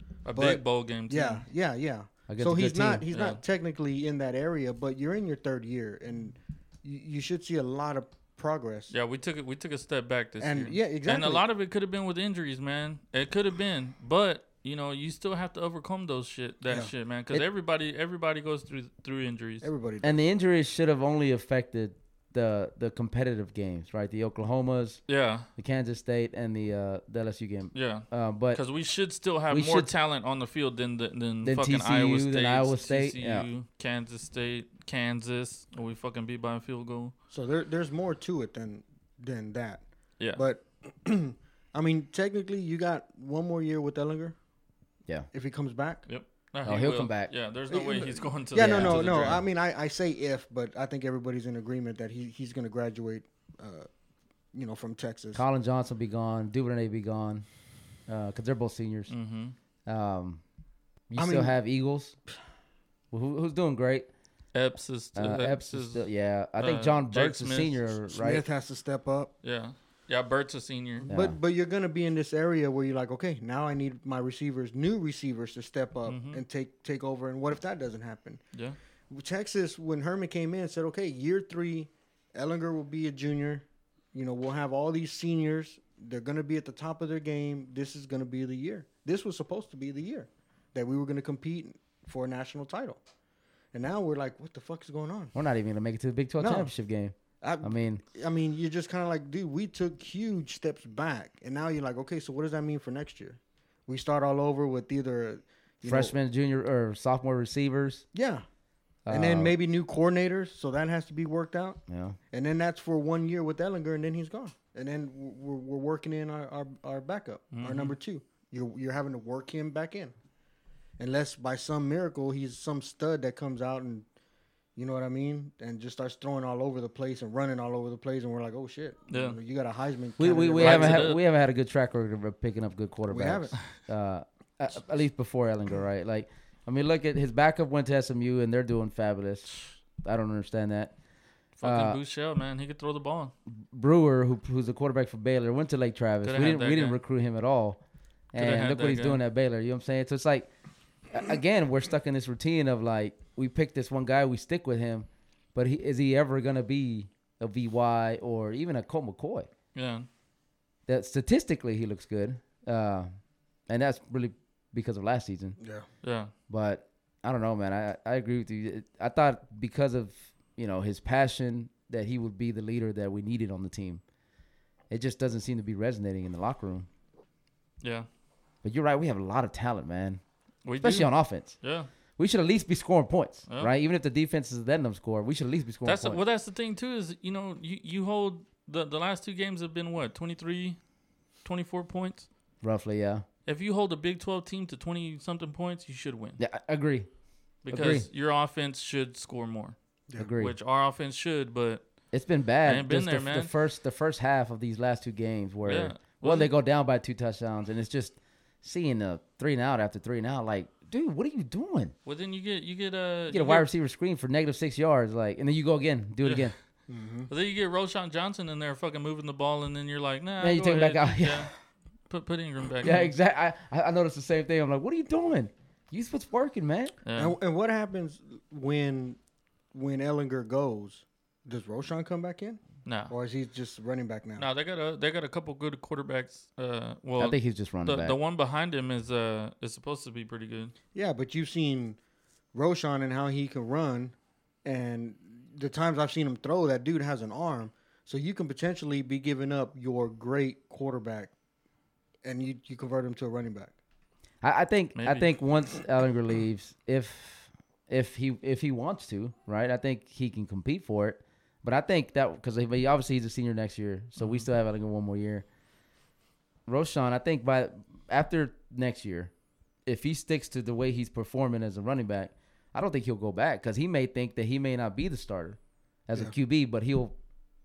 A But- big bowl game too. Yeah, yeah, yeah. Against So a good he's not team. he's Yeah. not technically in that area, but you're in your third year, and you, you should see a lot of progress. Yeah, we took it. We took a step back this And- year. yeah, And a exactly. lot of it could have been with injuries, man. It could have been, but you know, you still have to overcome those shit, that Yeah. shit, man. Because It- everybody, everybody goes through through injuries. Everybody. Does. and the injuries should have only affected the the competitive games, right? The Oklahomas, yeah, the Kansas State, and the uh, the LSU game. yeah. Uh, but Because we should still have We more should- talent on the field than the, than, Than fucking TCU, Iowa than State, Iowa State, TCU, yeah. Kansas State, Kansas. and we fucking beat by a field goal. So there, there's more to it than than that. Yeah, But I mean, technically, you got one more year with Ellinger. Yeah. If he comes back. yep. No, Oh, he'll come back. Yeah, there's no way he's going to. yeah, the, no, to no, the no. draft. I mean, I, I say if, but I think everybody's in agreement that he, he's going to graduate, uh, you know, from Texas. Colin Johnson be gone, Duvernay be gone, because they're both seniors. Mm-hmm. Um, you I still mean- have Eagles, who, who's doing great. Epps is. Uh, Epps is still, yeah. I think uh, John Jake Burks is Smith, senior, right? Smith has to step up. yeah, yeah. Bert's a senior. Yeah. But but you're gonna be in this area where you're like, okay, now I need my receivers, new receivers, to step up Mm-hmm. and take take over. And what if that doesn't happen? Yeah. Texas, when Herman came in, said, okay, year three, Ellinger will be a junior. You know, we'll have all these seniors. They're gonna be at the top of their game. This is gonna be the year. This was supposed to be the year that we were gonna compete for a national title. And now we're like, what the fuck is going on? We're not even gonna make it to the Big Twelve No. championship game. I, I mean, I mean, you're just kind of like, dude, we took huge steps back, and now you're like, okay, so what does that mean for next year? We start all over with either you know- freshman, junior, or sophomore receivers. yeah, and then Uh, maybe new coordinators, so that has to be worked out, Yeah. and then that's for one year with Ellinger, and then he's gone, and then w- we're, we're working in our our, our backup, our number two. You're you're having to work him back in, unless by some miracle he's some stud that comes out and. You know what I mean, and just starts throwing all over the place and running all over the place, and we're like, "Oh shit!" Yeah. You, know, you got a Heisman. We, we, candidate we right haven't it had, up. we haven't had a good track record of picking up good quarterbacks. haven't. Uh, at, at least before Ellinger, right? Like, I mean, look at his backup went to SMU and they're doing fabulous. I don't understand that. Fucking Uh, Bouchel, man. He could throw the ball. Brewer, who, who's a quarterback for Baylor, went to Lake Travis. Coulda we had didn't that we didn't guy. recruit him at all, Coulda and had look that what he's guy. doing at Baylor. You know what I'm saying? So it's like, a- again, we're stuck in this routine of like we pick this one guy, we stick with him, but he, is he ever gonna be a VY or even a Colt McCoy? Yeah. that statistically he looks good, uh, and that's really because of last season. Yeah. Yeah. But I don't know, man. I I agree with you. It- I thought because of you know his passion that he would be the leader that we needed on the team. It just doesn't seem to be resonating in the locker room. Yeah. But you're right. We have a lot of talent, man, We especially do. on offense. yeah. We should at least be scoring points, Yeah. right? Even if the defense is letting them score, we should at least be scoring That's points. well. That's the thing too. Is you know you you hold the the last two games have been what 23, 24 points. Roughly, yeah. If you hold a Big Twelve team to twenty something points, you should win Yeah, I agree. because your offense should score more, Agree. which our offense should. But It's been I bad. ain't been just there, the, man. the first the first half of these last two games where Yeah. well Wasn't- they go down by two touchdowns and it's just seeing the three and out after three and out like dude what are you doing? well, then you get you get uh, You get a wide receiver screen for negative six yards like and then you go again do it Yeah. again but then you get Roshan Johnson in there fucking moving the ball, and then you're like, nah. Yeah, you go take him back ahead. out. Yeah. Put put Ingram back. yeah in. exactly I I noticed the same thing I'm like what are you doing? You what's working man? Yeah. And, and what happens when when Ellinger goes? Does Roshan come back in, Nah. or is he just running back now? No, they got a they got a couple good quarterbacks. Uh, well, I think he's just running the, back. the one behind him is uh is supposed to be pretty good. Yeah, but you've seen Roshan and how he can run, and the times I've seen him throw, that dude has an arm. So you can potentially be giving up your great quarterback, and you, you convert him to a running back. I, I think I Maybe. think once Ellinger leaves, if if he if he wants to, right? I think he can compete for it. But I think that because obviously he's a senior next year, so we still have Ellinger one more year. Roshan, I think by after next year, if he sticks to the way he's performing as a running back, I don't think he'll go back because he may think that he may not be the starter as a QB, but he'll